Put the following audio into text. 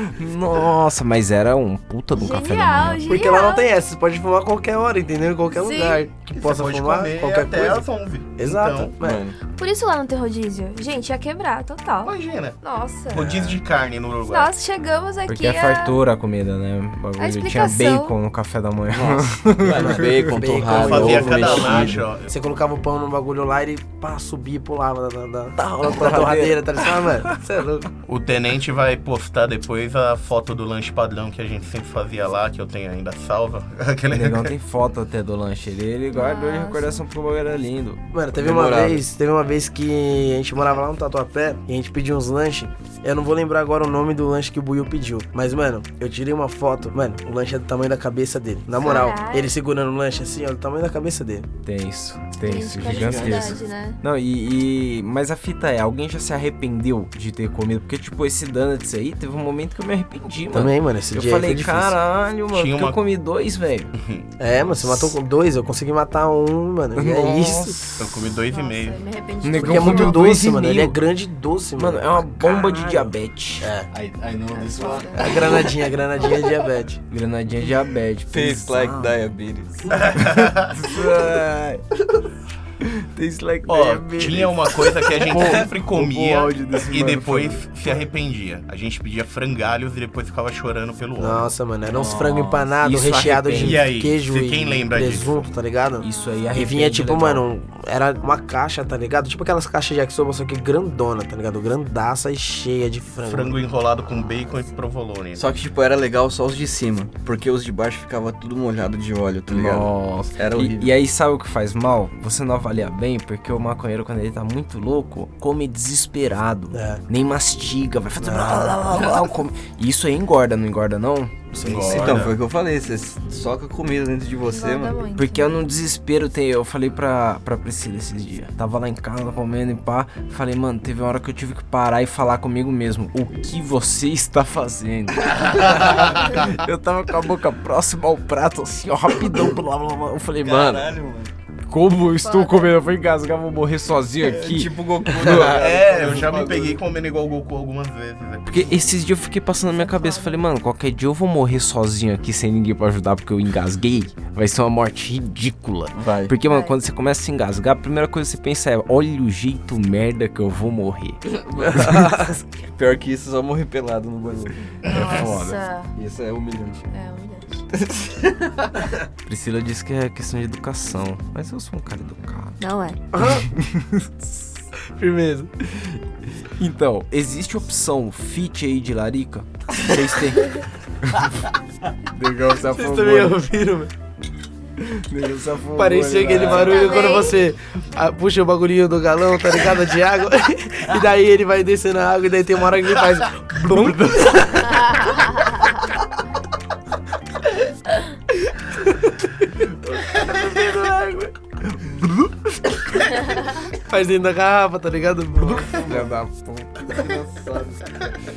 Nossa, mas era um puta do café da Genial, manhã. genial. Porque lá não tem essa, você pode fumar a qualquer hora, entendeu? Em qualquer Sim. lugar. Que Você possa pode fumar é comer qualquer até coisa. às 11. Exato. Então, mano. Por isso lá não tem rodízio. Gente, ia quebrar, total. imagina. Nossa. Rodízio de carne no Uruguai. Nossa, chegamos aqui Porque é a- fartura a comida, né? O bagulho tinha explicação- bacon no café da manhã. Mano, bacon, Bacon, Eu torrado, fazia ovo cada lanche, mexido. ó. Você colocava o pão num bagulho lá e ele pá, subia e pulava da, da, da, da torradeira, tá ligado? Ah, mano, você é louco. O tenente vai postar depois a foto do lanche padrão que a gente sempre fazia lá, que eu tenho ainda salva. Aquele O negão tem foto até do lanche dele, ele guardou de Nossa. recordação porque o bagulho era lindo. Mano, teve uma Memorável. vez, teve uma vez que a gente morava lá no Tatuapé e a gente pediu uns lanches. Eu não vou lembrar agora o nome do lanche que o Buiu pediu. Mas, mano, eu tirei uma foto. Mano, o lanche é do tamanho da cabeça dele. Na moral, Caralho. ele segurando o lanche assim, ó, do tamanho da cabeça dele. Tenso, tenso, Gente, que gigantesco. verdade, né? Não, e, e- Mas a fita é, alguém já se arrependeu de ter comido? Porque, tipo, esse donuts aí, teve um momento que eu me arrependi, mano. Também, mano, esse eu dia aí falei, foi difícil. caralho, mano, Tinha porque uma- eu comi dois, velho. É, mano, você matou com dois, eu consegui matar um, mano. E é isso. Eu comi dois Nossa, e meio. eu me arrependi. Negão Porque é comeu muito dois doce, e mano. Ele é meio. grande e doce, mano. Mano, é uma bomba de diabetes. É. I, I know this one. Foda. A granadinha, a granadinha é diabetes. Granadinha de diabetes. Tastes pesado. like diabetes. Ai. Tastes like Ó, diabetes. tinha uma coisa que a gente sempre comia áudio desse e mano, depois se arrependia. A gente pedia frangalhos e depois ficava chorando pelo óleo. Nossa, mano, era uns Nossa, frango empanado, isso recheado de arrepende. E aí, queijo se e quem lembra presunto, tá ligado? Isso aí E arrepende vinha tipo, legal. mano, um- era uma caixa, tá ligado? Tipo aquelas caixas de yakisoba, só que grandona, tá ligado? Grandaça e cheia de frango. Frango enrolado com bacon e provolone. Só que, tipo, era legal só os de cima. Porque os de baixo ficava tudo molhado de óleo, tá ligado? Nossa, Era E- horrível. E, aí sabe o que faz mal? Você não avalia bem, porque o maconheiro, quando ele tá muito louco, come desesperado. É. Nem mastiga, vai fazer. blá, blá, blá, blá, come. E isso aí engorda, não engorda, não? Você tá Então, foi o que eu falei, você soca comida dentro de você, Engorda mano. muito. Porque é eu no desespero, te- eu falei pra, pra Priscila esses dias. Tava lá em casa comendo e pá. Falei, mano, teve uma hora que eu tive que parar e falar comigo mesmo. O que você está fazendo? eu tava com a boca próxima ao prato, assim, ó, rapidão. Blá, blá, blá. Eu falei, mano, mano. como eu estou comendo? Eu vou engasgar, vou morrer sozinho aqui. Tipo Goku. Tipo É, eu já me peguei comendo igual Goku algumas vezes. né? Porque esses dias eu fiquei passando na minha cabeça, falei, mano, qualquer dia eu vou morrer sozinho aqui sem ninguém pra ajudar porque eu engasguei. Vai ser uma morte ridícula. Vai. Porque, mano, Vai. quando você começa a se engasgar, a primeira coisa que você pensa é, olha o jeito merda que eu vou morrer. Pior que isso, só morrer pelado no banheiro. é Nossa. Isso é humilhante. É, humilhante. Priscila disse que é questão de educação, mas eu sou um cara educado. Não é. Firmeza. Então, existe opção fit aí de larica? Vocês têm. Legal, você é Vocês também ouviram, mano? Parecia aquele barulho Também. quando você ah, puxa o bagulhinho do galão, tá ligado? De água. e daí ele vai descendo a água e daí tem uma hora que ele faz. blum. faz dentro da garrafa, tá ligado? Filha da puta.